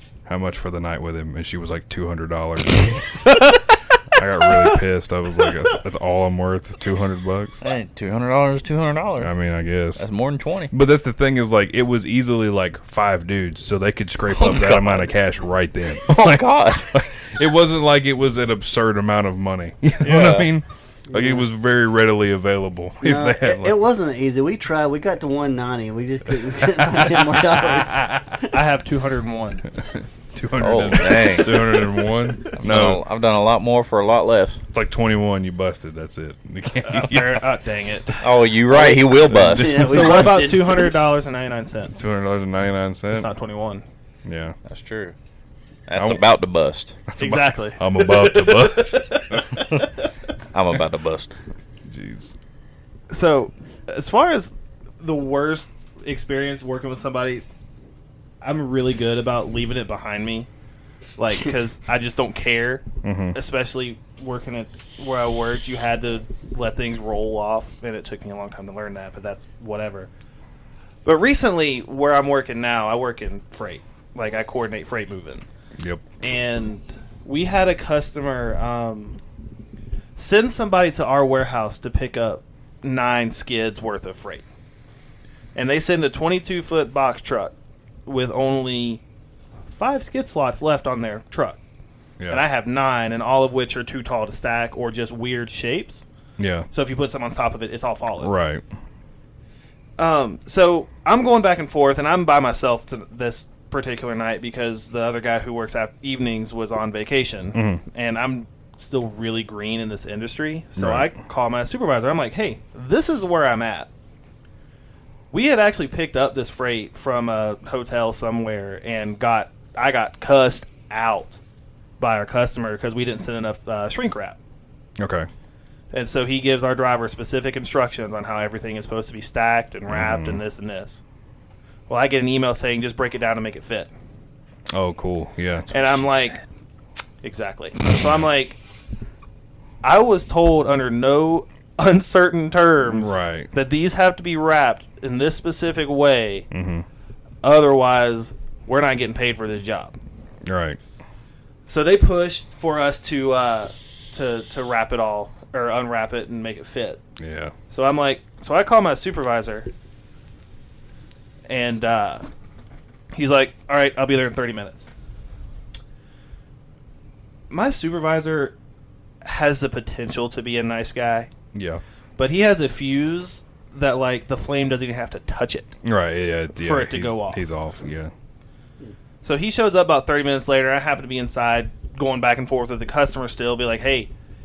How much for the night with him?" And she was like two hundred dollars. I got really pissed. I was like, "That's, that's all I'm worth, two hundred bucks." hey, two hundred dollars, two hundred dollars. I mean, I guess. that's more than twenty. But that's the thing is like it was easily like five dudes, so they could scrape up that amount of cash right then. Oh my god. it wasn't like it was an absurd amount of money. You know what I mean? Like it was very readily available. if No, they had, it, like- it wasn't easy. We tried. We got to 190. We just couldn't, couldn't find ten more dollars. I have 201. 200 Oh, and- dang. 201? No, I've done a lot more for a lot less. it's like 21. You busted. That's it. You can't- Fair- ah, dang it. Oh, you right. He will bust. Yeah, we So what about busted. $200.99? $200.99. It's not 21. yeah. That's true. That's I- about to bust. Exactly. I'm about to bust. I'm about to bust. Jeez. So, as far as the worst experience working with somebody, I'm really good about leaving it behind me. Like, because I just don't care. Mm-hmm. Especially working at where I worked, you had to let things roll off, and it took me a long time to learn that, but that's whatever. But recently, where I'm working now, I work in freight. Like, I coordinate freight moving. Yep. and we had a customer um, send somebody to our warehouse to pick up nine skids worth of freight. And they send a 22 foot box truck with only five skid slots left on their truck. Yeah. And I have nine, and all of which are too tall to stack or just weird shapes. yeah. So if you put some on top of it, it's all falling. Right. Um, so I'm going back and forth, and I'm by myself to this particular night because the other guy who works at evenings was on vacation, and I'm still really green in this industry. So Right. I call my supervisor. I'm like, "Hey, this is where I'm at." We had actually picked up this freight from a hotel somewhere, and got I got cussed out by our customer because we didn't send enough uh, shrink wrap. Okay. And so he gives our driver specific instructions on how everything is supposed to be stacked and wrapped and this and this. Well, I get an email saying just break it down and make it fit. Oh, cool. Yeah. And I'm like, exactly. So I'm like, I was told under no uncertain terms Right. that these have to be wrapped in this specific way. Mm. Mm-hmm. Otherwise, we're not getting paid for this job. Right. So they pushed for us to uh, to to wrap it all or unwrap it and make it fit. Yeah. So I'm like, so I call my supervisor, and uh, he's like, "All right, I'll be there in 30 minutes." My supervisor has the potential to be a nice guy, Yeah. but he has a fuse that like the flame doesn't even have to touch it. Right. Yeah. yeah For it to he's- go off. He's off. Yeah. So he shows up about 30 minutes later. I happen to be inside going back and forth with the customer still. Be like, hey,